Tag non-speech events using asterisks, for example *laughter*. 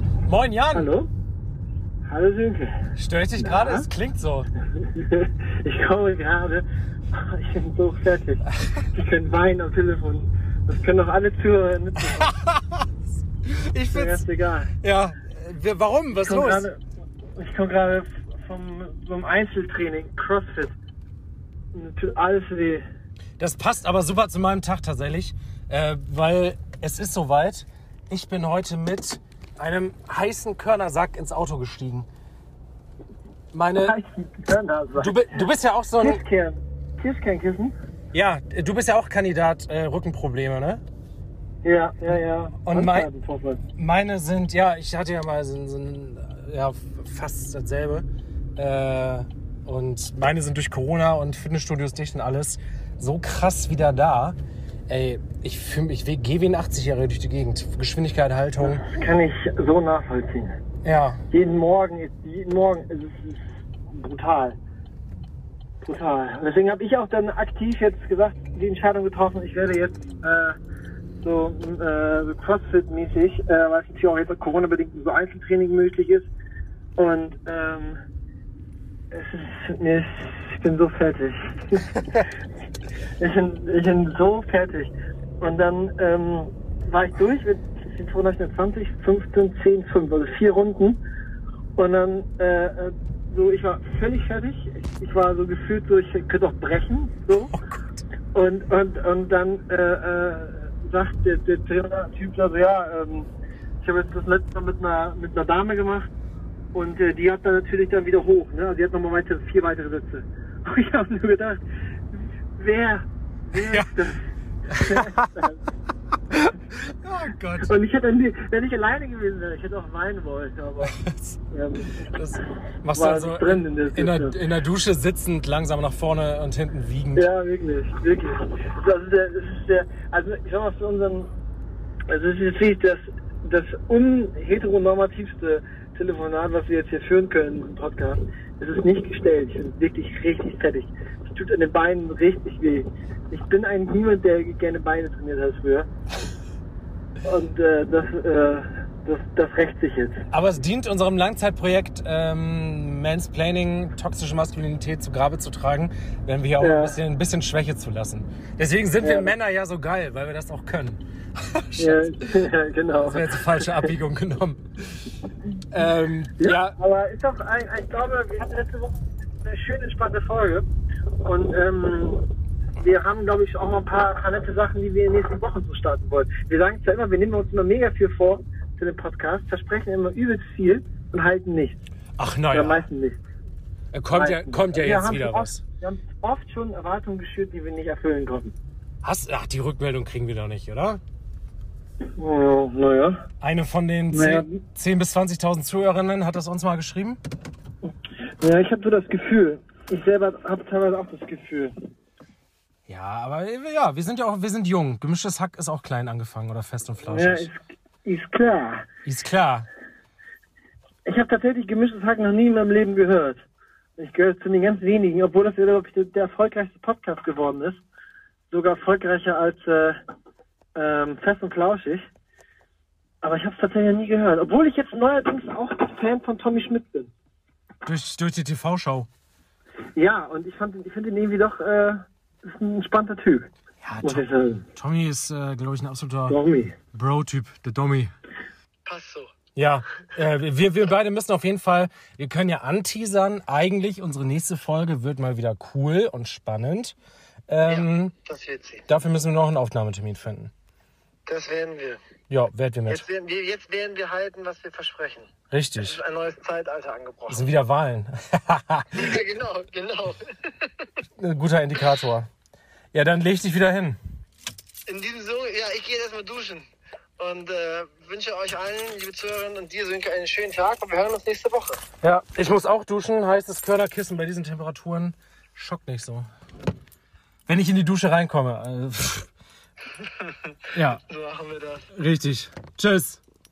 Moin Jan, Hallo? Hallo Sönke. *laughs* störe ich dich gerade? Es klingt so. Ich komme gerade. *laughs* Ich bin so *laughs* fertig. Ich kann weinen am Telefon. Das können doch alle Zuhörer mitnehmen. Ich Mir find's. ist egal. Ja. wir- Warum? Ich Was ist komme los? gerade, ich komme gerade vom, vom Einzeltraining, CrossFit. Mir tut alles weh. Das passt aber super zu meinem Tag tatsächlich, äh, weil es ist soweit. Ich bin heute mit einem heißen Körnersack ins Auto gestiegen. Meine, du, Du bi- du bist ja auch so ein, Kirschkern. Kirschkernkissen? ja, du bist ja auch Kandidat äh, Rückenprobleme, ne? Ja, ja, ja. Und mein- Bandscheibenvorfall. Meine sind, ja, ich hatte ja mal so, so ein, ja, fast dasselbe. Äh, und meine sind durch Corona und Fitnessstudios dicht und alles so krass wieder da. Ey, ich fühle mich, ich gehe wie ein 80-Jähriger durch die Gegend. Geschwindigkeit, Haltung. Das kann ich so nachvollziehen. Ja, Jeden Morgen ist, jeden Morgen ist es ist brutal. Brutal. Und deswegen habe ich auch dann aktiv jetzt gesagt, die Entscheidung getroffen, ich werde jetzt äh, so äh, so CrossFit-mäßig, äh, weil es natürlich auch jetzt Corona-bedingt so Einzeltraining möglich ist. Und ähm, es ist, mir ist, ich bin so fertig. ich, bin, ich bin so fertig. Und dann ähm, war ich durch mit 220, 15, 10, 5, also vier Runden. Und dann, äh, äh, so, ich war völlig fertig. Ich, ich war so gefühlt so, ich könnte auch brechen, so. Und, und, und dann äh, äh, sagt der, der Trainer-Typ da so, ja, ähm, ich habe jetzt das letzte Mal mit einer, mit einer Dame gemacht und äh, die hat dann natürlich dann wieder hoch. Ne? Also die hat nochmal weitere, vier weitere Sätze. *laughs* Und ich habe nur gedacht, wer, wer ist das? Oh Gott. *laughs* Und ich hätte, nie- wenn ich alleine gewesen wäre, ich hätte auch weinen wollen, aber ähm, Das machst du War also drin in, in der in, der, Dusche. in der Dusche sitzend, langsam nach vorne und hinten wiegend. Ja, wirklich, wirklich. Das ist der, das ist der, also ich sag mal für unseren, also es ist jetzt wirklich das, das unheteronormativste Telefonat, was wir jetzt hier führen können im Podcast. Es ist nicht gestellt. Ich bin wirklich richtig fertig. Es tut an den Beinen richtig weh. Ich bin ein niemand, der gerne Beine trainiert hat früher. Und äh, das, äh, das, das rächt sich jetzt. Aber es dient unserem Langzeitprojekt ähm, Mansplaining, toxische Maskulinität zu Grabe zu tragen, wenn wir hier auch Ja. ein, bisschen, ein bisschen Schwäche zu lassen. Deswegen sind wir Ja. Männer ja so geil, weil wir das auch können. *laughs* Ja, *laughs* ja, genau. Das wäre jetzt eine falsche Abbiegung genommen. Ähm, ja. Ja, aber ist doch ein, ich glaube, wir hatten letzte Woche eine schön entspannte Folge. Und ähm, wir haben, glaube ich, auch noch ein paar, paar nette Sachen, die wir in den nächsten Wochen so starten wollen. Wir sagen es ja immer, wir nehmen uns immer mega viel vor für den Podcast, versprechen immer übelst viel und halten nichts. Ach Oder naja, meistens nichts. Ah, kommt ja, Meistens. kommt ja Wir jetzt haben wieder schon oft, was. Wir haben oft schon Erwartungen geschürt, die wir nicht erfüllen konnten. Hast, ach, die Rückmeldung kriegen wir doch nicht, oder? Oh, naja. Eine von den 10, Naja. 10 bis 20.000 Zuhörerinnen hat das uns mal geschrieben. Ja, ich habe so das Gefühl. Ich selber habe teilweise auch das Gefühl. Ja, aber äh, ja, wir sind ja auch, wir sind jung. Gemischtes Hack ist auch klein angefangen oder fest und flauschig. Ja, ist, ist klar. Ist klar. Ich habe tatsächlich gemischtes Hack noch nie in meinem Leben gehört. Ich gehöre zu den ganz wenigen, obwohl das ja, glaube ich, der, der erfolgreichste Podcast geworden ist. Sogar erfolgreicher als äh, ähm, Fest und Flauschig. Aber ich habe es tatsächlich noch nie gehört. Obwohl ich jetzt neuerdings auch Fan von Tommy Schmidt bin. Durch, durch die TV-Show. Ja, und ich, fand ihn- ich finde ihn irgendwie doch äh, ist ein entspannter Typ. Ja, Muss Tom, ich sagen. Tommy ist, äh, glaube ich, ein absoluter Tommy. Bro-Typ, der Tommy. Passt so. Ja, äh, wir, wir beide müssen auf jeden Fall, wir können ja anteasern, eigentlich unsere nächste Folge wird mal wieder cool und spannend. Ähm, Das wird sie. Dafür müssen wir noch einen Aufnahmetermin finden. Das werden wir. Ja, werd wir mit. werden wir, jetzt werden wir halten, was wir versprechen. Richtig. ein neues Zeitalter Es angebrochen. sind wieder Wahlen. *laughs* *laughs* Ja, genau, genau. Ein guter Indikator. Ja, dann leg dich wieder hin. In diesem so, ja, ich gehe jetzt erstmal duschen. Und äh, wünsche euch allen, liebe Zuhörerinnen und dir, Sönke, einen schönen Tag und wir hören uns nächste Woche. Ja, ich muss auch duschen. Heißes Körnerkissen bei diesen Temperaturen schockt nicht so. Wenn ich in die Dusche reinkomme. Also, pff. ja, So machen wir das. richtig. Tschüss.